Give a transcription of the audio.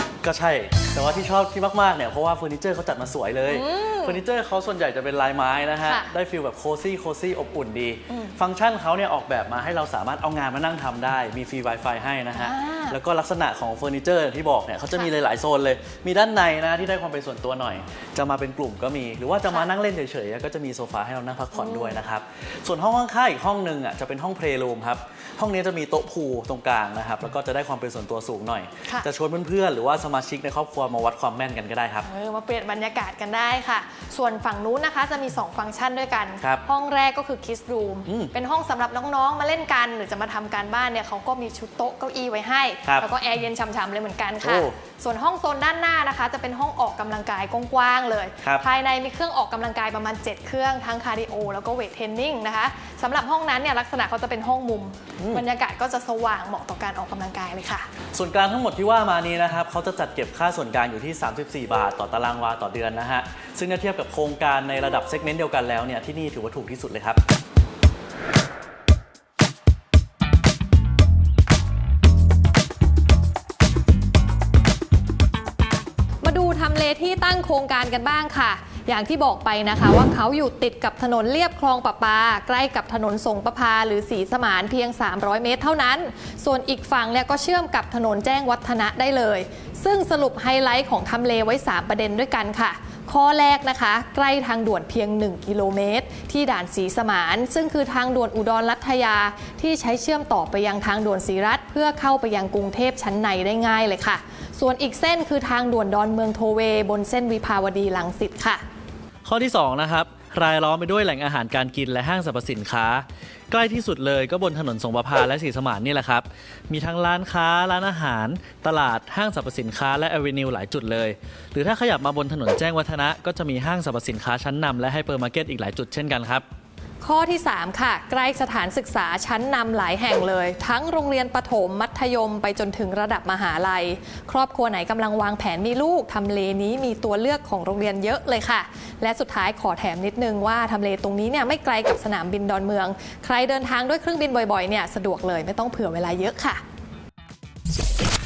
ก็ใช่ แต่ว่าที่ชอบที่มาก ๆ เนี่ย เพราะว่าเฟอร์นิเจอร์เขาจัดมาสวยเลยอืมเฟอร์นิเจอร์เขาส่วนใหญ่จะเป็นลายไม้นะฮะ ค่ะได้ฟีลแบบโคซี่โคซี่อบอุ่นดีอืมฟังก์ชันเขาเนี่ยออกแบบมาให้เราสามารถเอางานมานั่งทำได้ มีฟรี Wi-Fi ให้นะฮะ อ่า แล้วก็ลักษณะของเฟอร์นิเจอร์อย่างที่บอกเนี่ยเขาจะมีหลายๆโซนเลย มีด้านในนะที่ได้ความเป็นส่วนตัวหน่อย จะมาเป็นกลุ่มก็มี หรือว่าจะมานั่งเล่นเฉยๆก็จะมีโซฟาให้เรานั่งพักผ่อนด้วยนะครับ ส่วนห้องข้างๆอีกห้องหนึงอะจะเป็นห้องเพลย์รูมครับ ห้องนี้จะมีโต๊ะพูลตรงกลางนะครับ แล้วก็จะได้ความเป็นส่วนตัวสูงหน่อยค่ะจะชวนเพื่อนๆหรือว่าสมาชิกในครอบครัวมาวัดความแม่นกันก็ได้ครับำเออมาเปลี่ยนบรรยากาศกันได้ค่ะ ส่วนฝั่งนู้นนะคะจะมี 2 ฟังก์ชันด้วยกันครับห้องแรกก็คือ Kiss Room อืมเป็นห้องสำหรับน้องๆ มาเล่นกัน หรือจะมาทำการบ้านเนี่ยเขาก็มีชุดโต๊ะเก้าอี้ไว้ให้ครับแล้วก็แอร์เย็นฉ่ำๆเลยเหมือนกันค่ะ โอ้ส่วนห้องโซนด้านหน้านะคะ จะเป็นห้องออกกำลังกายกว้างๆเลย ครับ ภายในมีเครื่องออกกำลังกายประมาณ 7 เครื่องทั้งคาร์ดิโอแล้วก็เวทเทรนนิ่งนะคะสำหรับห้องนั้นเนี่ยลักษณะเขาจะเป็นห้องมุม บรรยากาศก็จะสว่างเหมาะต่อการออกกำลังกายเลยค่ะ ส่วนกลางทั้งหมดที่ว่ามานี้นะครับเขาจะจัดเก็บค่าส่วนกลางอยู่ที่ 34 บาท ต่อตารางวาต่อเดือนนะฮะ ซึ่งถ้าเทียบกับโครงการในระดับเซกเมนต์เดียวกันแล้วเนี่ยที่นี่ถือว่าถูกที่สุดเลยครับ ทำเลที่ตั้งโครงการกันบ้างค่ะ อย่างที่บอกไปนะคะว่าเขาอยู่ติดกับถนนเลียบคลองประปา ใกล้กับถนนสงประพาหรือสีสมานเพียง 300 เมตรเท่านั้น ส่วนอีกฝั่งเนี่ยก็เชื่อมกับถนนแจ้งวัฒนะได้เลย ซึ่งสรุปไฮไลท์ของทำเลไว้ 3 ประเด็นด้วยกันค่ะข้อแรกนะคะ ใกล้ทางด่วนเพียง 1 กิโลเมตร ที่ด่านสีสมาน ซึ่งคือทางด่วนอุดรลัทยา ที่ใช้เชื่อมต่อไปยังทางด่วนศรีรัตน์เพื่อเข้าไปยังกรุงเทพชั้นในได้ง่ายเลยค่ะ ส่วนอีกเส้นคือทางด่วนดอนเมืองโทเว บนเส้นวิภาวดีลังสิตค่ะ ข้อที่ 2 นะครับ รายล้อมไปด้วยแหล่งอาหารการกินและห้างสรรพสินค้า ใกล้ที่สุดเลยก็บนถนนสงประพาและศรีสมานนี่แหละครับ มีทั้งร้านค้า ร้านอาหาร ตลาดห้างสรรพสินค้าและแอเวนิวหลายจุดเลย หรือถ้าขยับมาบนถนนแจ้งวัฒนะ ก็จะมีห้างสรรพสินค้าชั้นนำและไฮเปอร์มาร์เก็ตอีกหลายจุดเช่นกันครับ ข้อที่ 3 ค่ะ ใกล้สถานศึกษาชั้นนำหลายแห่งเลย ทั้งโรงเรียนประถมมัธยมไปจนถึงระดับมหาลัย ครอบครัวไหนกำลังวางแผนมีลูกทำเลนี้มีตัวเลือกของโรงเรียนเยอะเลยค่ะ และสุดท้ายขอแถมนิดนึงว่าทำเลตรงนี้เนี่ยไม่ไกลกับสนามบินดอนเมือง ใครเดินทางด้วยเครื่องบินบ่อยๆเนี่ยสะดวกเลยไม่ต้องเผื่อเวลาเยอะค่ะ